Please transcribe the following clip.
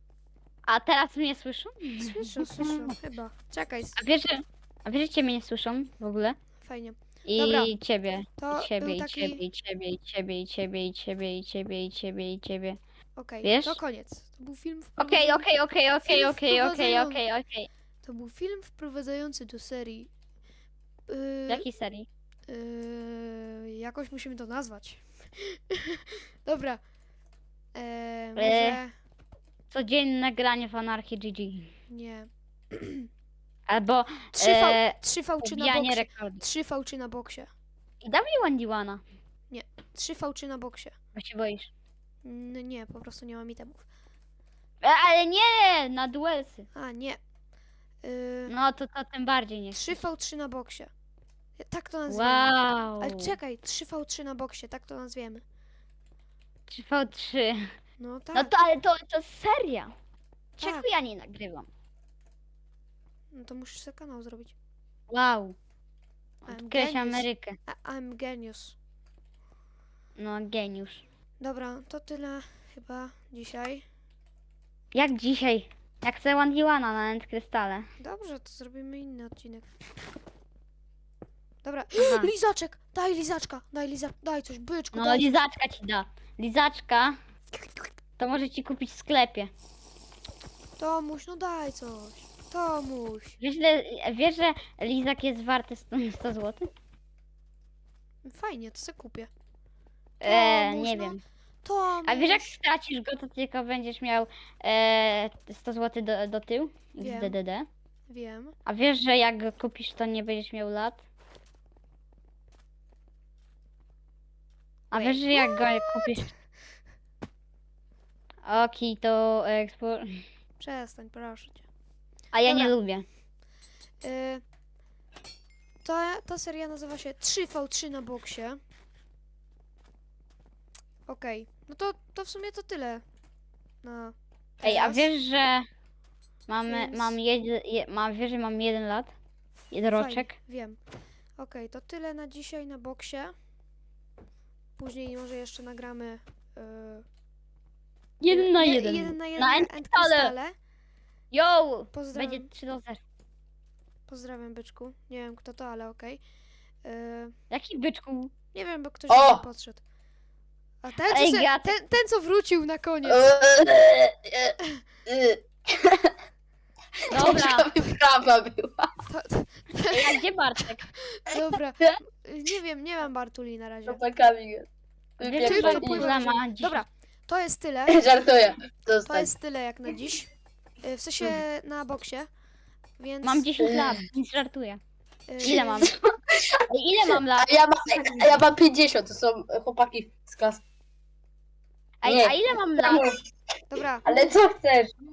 A teraz mnie słyszą? Słyszę, słyszę, chyba. Czekaj, A wiesz, że... A wiesz, że ciebie nie słyszą w ogóle? fajnie. I Dobra. ciebie. To I ciebie, był i taki... ciebie, i ciebie, i ciebie, i ciebie, i ciebie, i ciebie, i ciebie, i ciebie. Okej, Wiesz? to koniec. To był film Okej, wprowadzający- okej, okej, okej, Film okej, okej, wprowadzający. okej, okej. To był film wprowadzający do serii. Yy, Jakiej serii? Yy, jakoś musimy to nazwać. Dobra. Eee, E. może... Codzienne granie w Anarchy GG. Nie. Albo 3 v, e, 3 v czy na ubijanie boksie. rekordu. 3 v czy na boksie. I dawaj Wandiwana. 3 v czy na boksie. Bo się boisz. N- nie, po prostu nie mam itemów. E, ale nie! Na duelsy. A, nie. Yy, No to, to tym bardziej nie. 3 v 3 na boksie. Tak to nazwiemy. Wow. Ale czekaj, 3 v 3 na boksie, tak to nazwiemy. 3v3. No tak. No to ale to, to seria. Czego Tak. ja nie nagrywam? No to musisz sobie kanał zrobić. Wow. I'm genius. Amerykę. A, I'm genius. No geniusz. Dobra, to tyle chyba dzisiaj. Jak dzisiaj? Jak chcę Wandiwana na End Krystale. Dobrze, to zrobimy inny odcinek. Dobra, Aha. lizaczek! Daj lizaczka! Daj liza... daj coś, byczku, No daj. lizaczka ci da. Lizaczka to może ci kupić w sklepie. Tomuś, no daj coś. Tomuś. Wiesz, że, wiesz że lizak jest warty 100, 100 zł? Fajnie, to sobie kupię. E, Tomuś, nie no. wiem. Tomuś. A wiesz jak stracisz go, to tylko będziesz miał e, 100 zł do, do tyłu? Wiem. Z DDD. Wiem. A wiesz, że jak go kupisz, to nie będziesz miał lat? A Wait, wiesz, że jak go kupisz... Oki, to eksport... Przestań, proszę cię. A ja nie Dobra. lubię. Y... Ta, ta seria nazywa się 3v3 na boksie. Okej, no to, to w sumie to tyle. Na Ej, a teraz. wiesz, że mamy, Więc- mam jeden, je, mam, wiesz, że mam jeden lat? Jeden roczek? Fajnie, wiem. Okej, to tyle na dzisiaj na boksie. Później może jeszcze nagramy. Yy, Jeden na je- jeden. jeden na jeden Na na End End Crystale. Crystale. Yo! Pozdrawiam. Będzie 3 do 0. Pozdrawiam, byczku. Nie wiem kto to, ale okej. Yy, Jaki byczku? nie wiem, bo ktoś O! do mnie podszedł. A ten co, Ej, se, ten, ten, co wrócił na koniec. Dobra. Troszkę mi prawa była. To, to, a gdzie Bartek? dobra. Nie wiem, nie mam Bartuli na razie. Chłopakami. Wiesz, Wypierdolili. pływa. Dziś... Dobra, to jest tyle. Żartuję. To Zostań. jest tyle jak na dziś. Yy, W sensie na boksie. Więc. Mam 10 lat, nic żartuję. yy, Ile mam? Ej, ile mam lat? A ja, mam, a ja mam 50, to są chłopaki z klas. Ej, a ile mam lat? Dobra, Ale co chcesz?